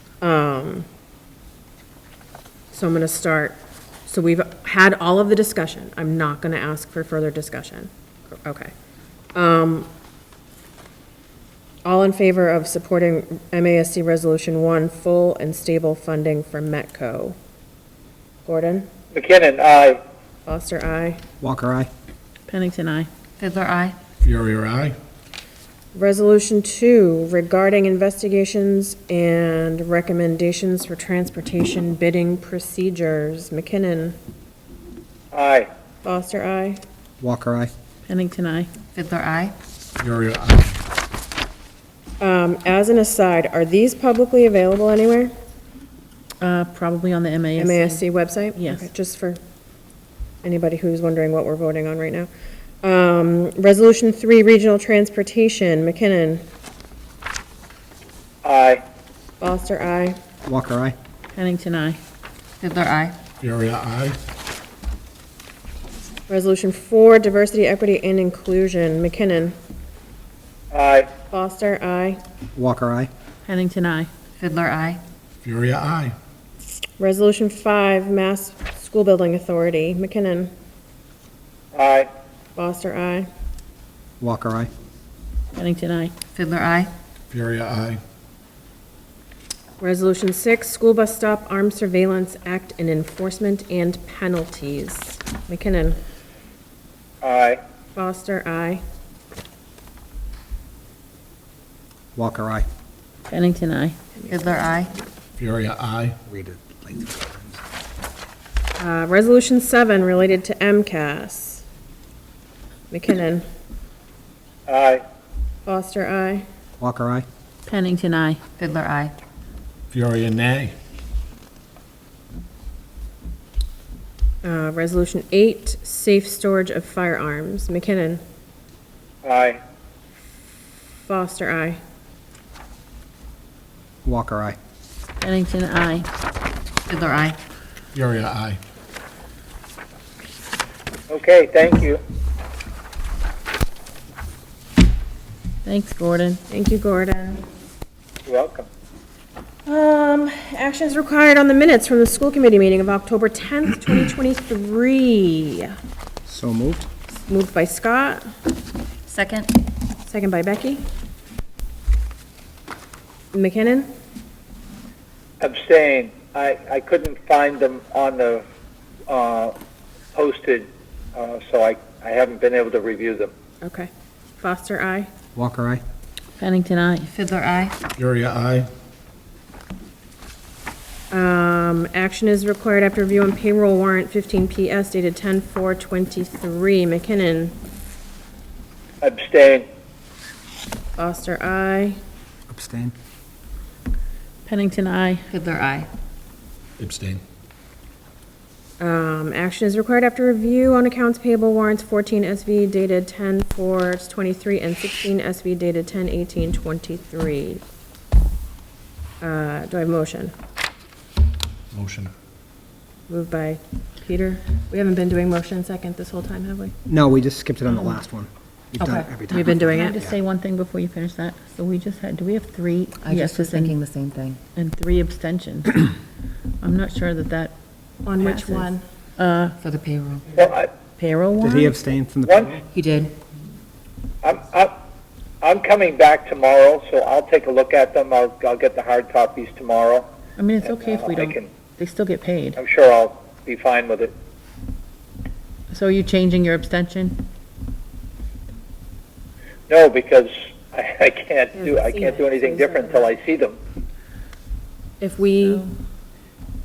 So I'm going to start, so we've had all of the discussion. I'm not going to ask for further discussion. Okay. Um, All in favor of supporting MASC Resolution 1, full and stable funding for Metco? Gordon? McKinnon, aye. Foster, aye. Walker, aye. Pennington, I. Fiddler, aye. Fury, aye. Resolution 2, regarding investigations and recommendations for transportation bidding procedures. McKinnon? Aye. Foster, aye. Walker, aye. Pennington, I. Fiddler, aye. Fury, aye. Um, As an aside, are these publicly available anywhere? Uh, Probably on the MASC. MASC website? Yes. Okay, Just for anybody who's wondering what we're voting on right now. Um, Resolution 3, Regional Transportation, McKinnon, Aye. Foster, aye. Walker, aye. Pennington, I. Fiddler, aye. Fury, aye. Resolution 4, Diversity, Equity, and Inclusion, McKinnon, Aye. Foster, aye. Walker, aye. Pennington, I. Fiddler, aye. Fury, aye. Resolution 5, Mass School Building Authority, McKinnon, Aye. Foster, aye. Walker, aye. Pennington, I. Fiddler, aye. Fury, aye. Resolution 6, School Bus Stop Armed Surveillance Act and Enforcement and Penalties, McKinnon, Aye. Foster, aye. Walker, aye. Pennington, I. Fiddler, aye. Fury, aye. Read it like this. Uh, Resolution 7, related to MCAS. McKinnon. Aye. Foster, I. Walker, aye. Pennington, I. Fiddler, aye. Fury, nay. Uh, Resolution 8, safe storage of firearms. McKinnon. Aye. Foster, I. Walker, aye. Pennington, I. Fiddler, aye. Fury, aye. Okay, thank you. Thanks, Gordon. Thank you, Gordon. You're welcome. Um, Actions required on the minutes from the school committee meeting of October 10th, 2023. So moved. Moved by Scott, Second. second by Becky. McKinnon. Abstain. I, I couldn't find them on the, uh, posted, uh, so I, I haven't been able to review them. Okay. Foster, I. Walker, aye. Pennington, I. Fiddler, aye. Fury, aye. Um, action is required after review on payroll warrant fifteen PS dated ten four twenty-three. McKinnon, Abstain. Foster, I. Abstain. Pennington, I. Fiddler, aye. Abstain. Um, action is required after review on accounts payable warrants fourteen SV dated ten four twenty-three and sixteen SV dated ten eighteen twenty-three. Uh, do I have a motion? Motion. Moved by Peter. We haven't been doing motion second this whole time, have we? No, we just skipped it on the last one. We've done it Okay. every time. We've been doing Can I it. just say one thing before you finish that? So we just had, do we have three I just was yeses and- thinking the same thing. and three abstentions? I'm not sure that that On which Passes. one? For the payroll. Well, I, payroll Did he warrant? abstain from the? One- He did. I'm, I'm, I'm coming back tomorrow, so I'll take a look at them. I'll, I'll get the hard copies tomorrow. I mean, it's okay if we I don't, can- they still get paid. I'm sure I'll be fine with it. So are you changing your abstention? No, because I, I can't do, I seen can't do it, so anything he's not different until I see them. If we,